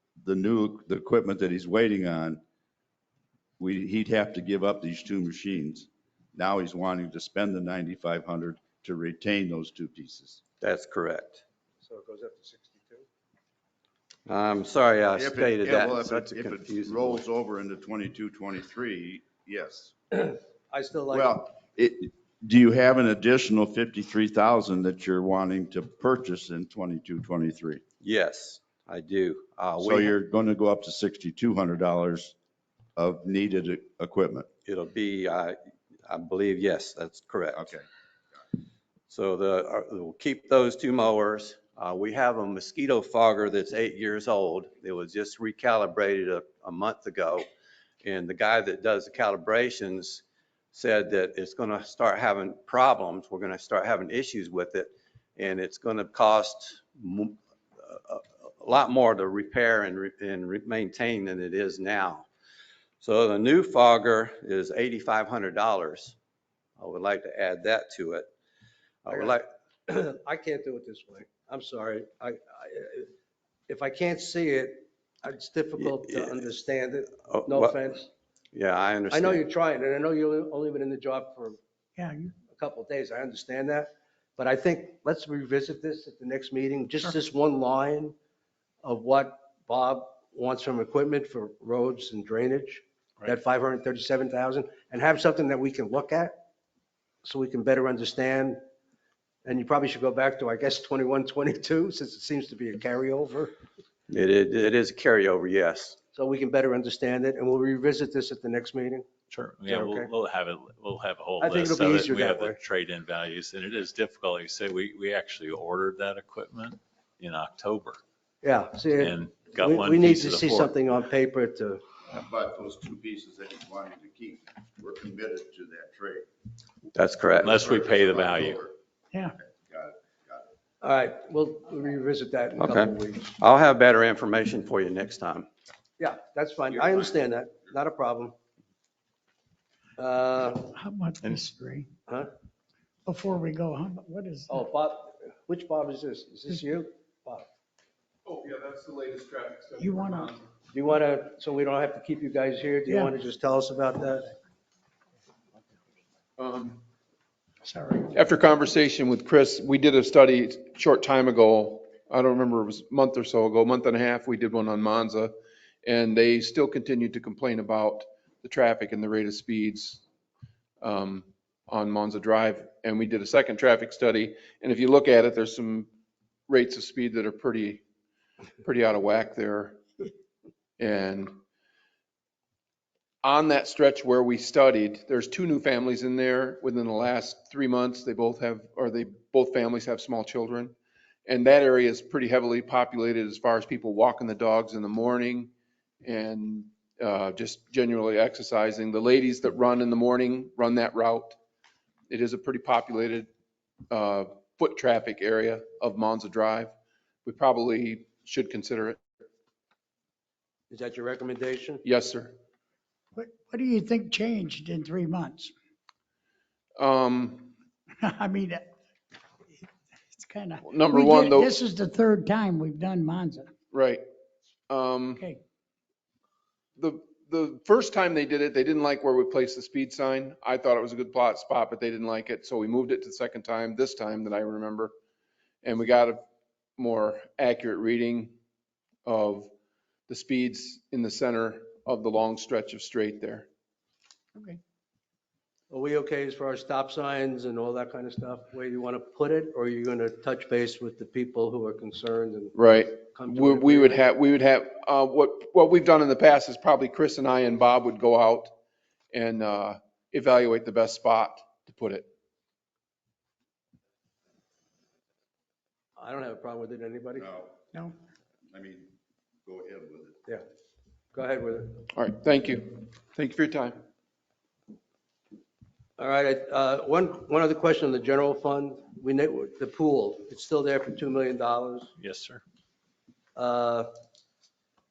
the new, the equipment that he's waiting on, we, he'd have to give up these two machines. Now he's wanting to spend the 9,500 to retain those two pieces. that's correct. So it goes up to 62? I'm sorry I If it- stated yeah, that well, in if it- such a if it confusing. way. Rolls over into 22, 23, yes. I still like, Well, it, do you have an additional 53,000 that you're wanting to purchase in 22, 23? Yes, I do. Uh, So we- you're going to go up to $6,200 of needed e- equipment. It'll be, I, I believe, yes, that's correct. So the, uh, we'll keep those two mowers. Uh, we have a mosquito fogger that's eight years old. It was just recalibrated a, a month ago. And the guy that does the calibrations said that it's going to start having problems. We're going to start having issues with it. And it's going to cost mo- a, a- a lot more to repair and, re- and re- maintain than it is now. So the new fogger is $8,500. I would like to add that to it. I would like, I can't do it this way. I'm sorry. I, I, if I can't see it, it's difficult Yeah, to yeah. understand it. oh, No well, offense. Yeah, I I understand. know you're trying, and I know you've only been in the job for Yeah, you- a couple of days. I understand that. But I think let's revisit this at the next meeting, just this one line of what Bob wants from equipment for roads and drainage, that 537,000, and have something that we can look at so we can better understand. And you probably should go back to, I guess, 21, 22, since it seems to be a carryover, It, it it is a carryover, yes. so we can better understand it. And we'll revisit this at the next meeting. Sure. Is that Yeah, we'll, okay? we'll have it, we'll have a whole I think list it'll be of it. easier We that have way. the trade-in values and it is difficult. Like You say, we, we actually ordered that equipment in October Yeah, see, and got we, one we need piece to of the see four. something on paper to. But those two pieces that he's wanting to keep, we're committed to that trade. That's correct. Unless we pay the value. Yeah. Got it. All right, we'll revisit that in a couple of weeks. I'll have better information for you next time. Yeah, that's fine. You're I fine. understand that. Not a problem. Uh, how much history? Huh? Before we go, how, mu- what is, oh, Bob, which Bob is this? Is this you? Bob, Oh, yeah, that's the latest traffic study. You we're wanna- on. do you want to, so we don't have to keep you guys here, do you Yeah. want to just tell us about that? Um, sorry, After conversation with Chris, we did a study a short time ago. I don't remember, it was a month or so ago, month and a half, we did one on Monza. And they still continue to complain about the traffic and the rate of speeds um, on Monza Drive. And we did a second traffic study. And if you look at it, there's some rates of speed that are pretty, pretty out of whack there. And on that stretch where we studied, there's two new families in there within the last three months. They both have, or they, both families have small children. And that area is pretty heavily populated as far as people walking the dogs in the morning and uh, just generally exercising. The ladies that run in the morning run that route. It is a pretty populated uh, foot traffic area of Monza Drive. We probably should consider it. Is that your recommendation? Yes, sir. what, what do you think changed in three months? Um, I mean, it's kind of. Number one, though, This is the third time we've done Monza. right. Um, Okay, the, the first time they did it, they didn't like where we placed the speed sign. I thought it was a good plot spot, but they didn't like it. So we moved it to the second time, this time that I remember. And we got a more accurate reading of the speeds in the center of the long stretch of straight there. okay. Are we okay as far as stop signs and all that kind of stuff, where you want to put it? Or are you going to touch base with the people who are concerned and Right. come to? We, an we would agreement? have, we would have, uh, what, what we've done in the past is probably Chris and I and Bob would go out and, uh, evaluate the best spot to put it. I don't have a problem with it, anybody? No, No, I mean, go ahead with it. Yeah, go ahead with it. All right. Thank you. Thank you for your time. All right, uh, one, one other question on the general fund. We, ne- the pool, it's still there for $2 million. Yes, sir. Uh,